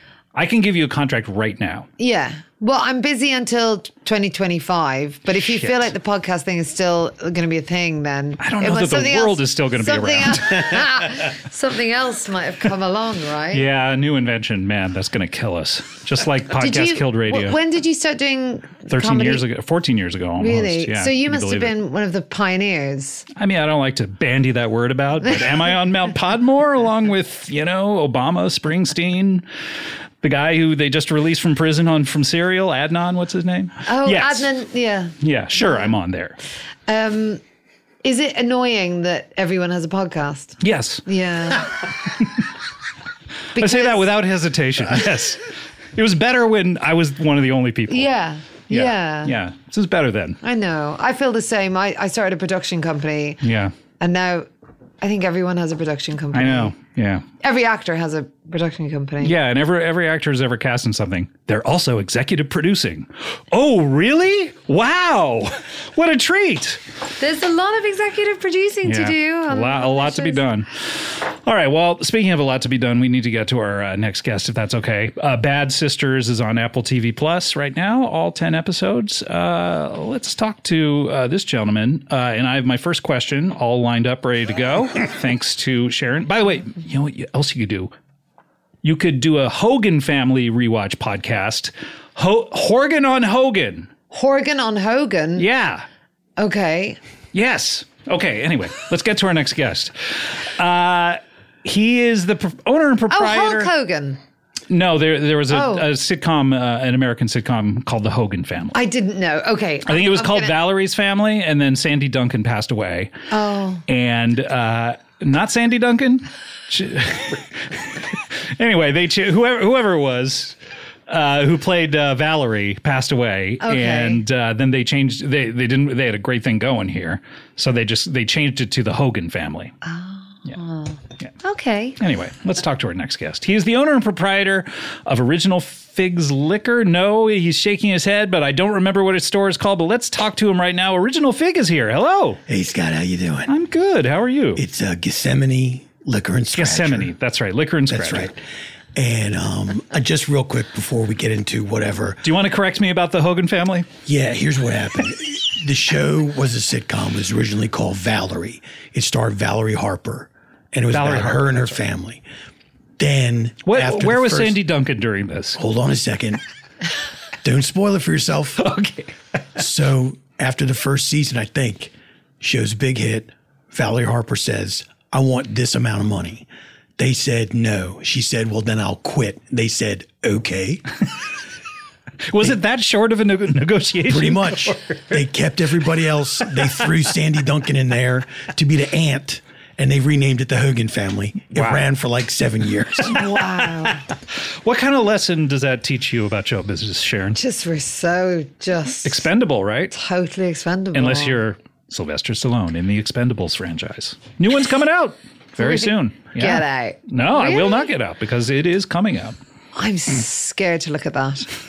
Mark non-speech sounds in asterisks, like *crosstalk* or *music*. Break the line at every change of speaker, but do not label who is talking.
I can give you a contract right now.
Yeah. Well, I'm busy until 2025, but if you
Shit.
feel like the podcast thing is still going to be a thing, then
I don't
It
know
was
that the
something
world is still gonna be
something
around.
el- something else *laughs* might have come along, right?
Yeah, a new invention, man. That's going to kill us. Just like podcast killed radio.
wh- When did you start doing
13
comedy?
years ago, 14 years ago almost.
Really?
Yeah,
so you
can
must have
believe it.
been one of the pioneers.
I mean, I don't like to bandy that word about, but am I
*laughs*
on Mount Podmore along with, you know, Obama, Springsteen, the guy who they just released from prison on from Serial, Adnan, what's his name?
Oh,
Yes.
Adnan, yeah.
Yeah, sure, I'm on there.
Um, is it annoying that everyone has a podcast?
Yes.
Yeah.
*laughs* I say that
Because-
without
*laughs*
hesitation. Yes. It was better when I was one of the only people.
Yeah.
Yeah.
Yeah.
yeah. This is better then.
I know. I feel the same. I, I started a production company
Yeah.
and now I think everyone has a production
I
company.
know. Yeah.
Every actor has a production company.
Yeah, and every every actor who's ever cast in something, they're also executive producing. Oh, really? Wow. *laughs* What a treat.
There's a lot of executive producing to do. Um,
A
on-
lot, a
on
lot to be
shows.
done. All right. Well, speaking of a lot to be done, we need to get to our uh, next guest, if that's okay. Uh, Bad Sisters is on Apple TV Plus right now, all 10 episodes. Uh, let's talk to uh, this gentleman. Uh, and I have my first question all lined up, ready to go. Thanks to Sharon. By the way, you know what else you could do? You could do a Hogan family rewatch podcast. Ho- Horgan on Hogan.
Horgan on Hogan.
Yeah.
Okay.
Yes. Okay. Anyway, let's get to our next guest. Uh, he is the pro- owner and
Oh,
proprietor.
Hulk Hogan.
no, there there was a,
Oh.
a sitcom, uh, an American sitcom called The Hogan Family. I,
I didn't know. Okay. I
think it was called
Val.
Valerie's Family, and then Sandy Duncan passed away.
Oh.
and uh, not Sandy Duncan. She- *laughs* anyway, they cho- whoever whoever it was. Uh, who played uh, Valerie passed away,
Okay.
and uh, then they changed. They they didn't. They had a great thing going here, so they just they changed it to the Hogan family.
Okay.
Anyway, let's talk to our next guest. He is the owner and proprietor of Original Figs Liquor. No, he's shaking his head, but I don't remember what his store is called. But let's talk to him right now. Original Fig is here. Hello,
Hey Scott, how you doing?
I'm good. How are you?
It's uh, Gethsemane Liquor and Scratcher.
Gethsemane. That's right. Liquor and
That's
scratcher.
right. And um, uh, just real quick before we get into whatever,
Do you want to correct me about the Hogan family?
yeah, here's what happened. the show was a sitcom. It was originally called Valerie. It starred Valerie Harper, and it was
Valerie
about
Harper,
her and her family. Then,
What,
after
where
the
was
first-
Sandy Duncan during
*laughs*
this?
Hold on a second. Don't spoil it
*laughs*
for yourself.
Okay.
So after the first season, I think, show's a big hit. Valerie Harper says, I want this amount of money. They said no. She said, Well, then I'll quit. They said, Okay.
Was it that short of a neg- negotiation?
*laughs* Pretty much. they kept everybody else. They threw Sandy Duncan in there to be the aunt. and they renamed it the Hogan family. It
Wow.
ran for like seven years.
Wow.
What kind of lesson does that teach you about show business, Sharon?
just we're so just
Expendable, right?
totally expendable.
Unless you're Sylvester Stallone in the Expendables franchise. New one's coming out very soon.
Get out.
No, I will
Really?
not get out because it is coming out.
I'm scared to look at that.